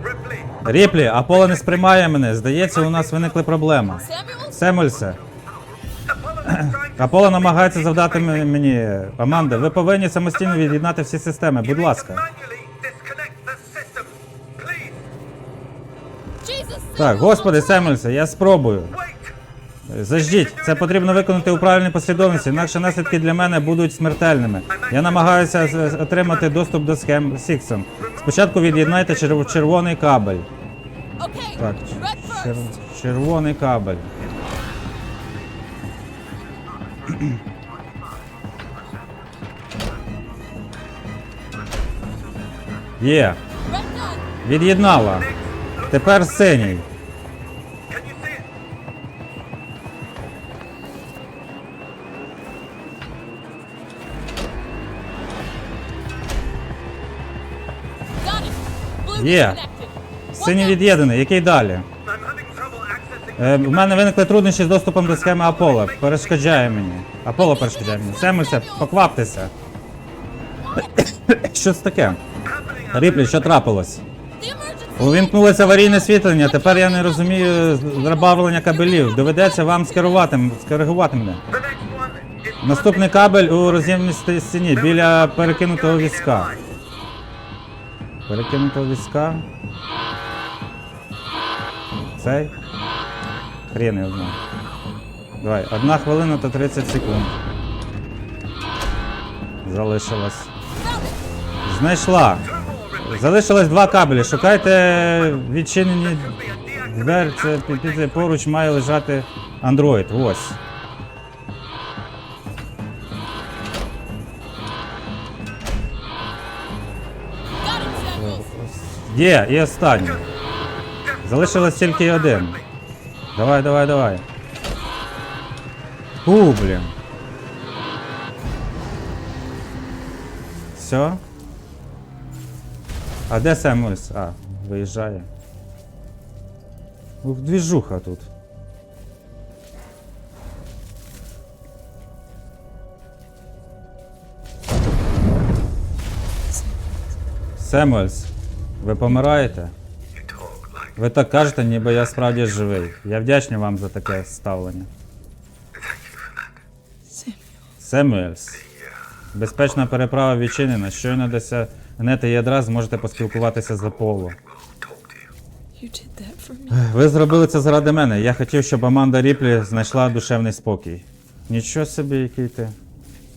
Ріплі, Аполло не сприймає мене. Здається, у нас виникли проблеми. Samuel? Семульсе. Аполло намагається завдати мені. Аманда, ви повинні самостійно від'єднати всі системи, будь ласка. Так, господи, Семульсе, я спробую. Заждіть, це потрібно виконати у правильній послідовності, інакше наслідки для мене будуть смертельними. Я намагаюся отримати доступ до схем Сіксом. Спочатку від'єднайте черв- червоний кабель. Так, чер- червоний кабель. Є, від'єднала. Тепер синій. Disconnected. Синій від'єднаний. Який далі? Е, в мене виникли труднощі з доступом до схеми Аполло. Перешкоджає мені. Аполло перешкоджає мені. Семуся, покваптеся. Що це таке? Ріплі, що трапилось? Увімкнулося аварійне світлення, тепер я не розумію забавлення кабелів. Доведеться вам скерувати, скоригувати мене. Наступний кабель у роз'ємній стіні біля перекинутого візка. Перекинутого візка. Цей? Хрен його знає. Давай, одна хвилина та 30 секунд. Залишилось. Знайшла. Залишилось два кабелі. Шукайте відчинені двері. Це поруч має лежати Android. Ось. Є, і останній. Залишилось тільки один. Давай, давай, давай. У, блін. Все? А де Семульс? А, виїжджає. Ух, двіжуха тут. Семуельс, ви помираєте? Ви так кажете, ніби я справді живий. Я вдячний вам за таке ставлення. Семуельс. Безпечна переправа відчинена. Щойно досягнете ядра, зможете поспілкуватися з Аполло. You did that for me. Ви зробили це заради мене. Я хотів, щоб Аманда Ріплі знайшла душевний спокій. Нічого собі, який ти.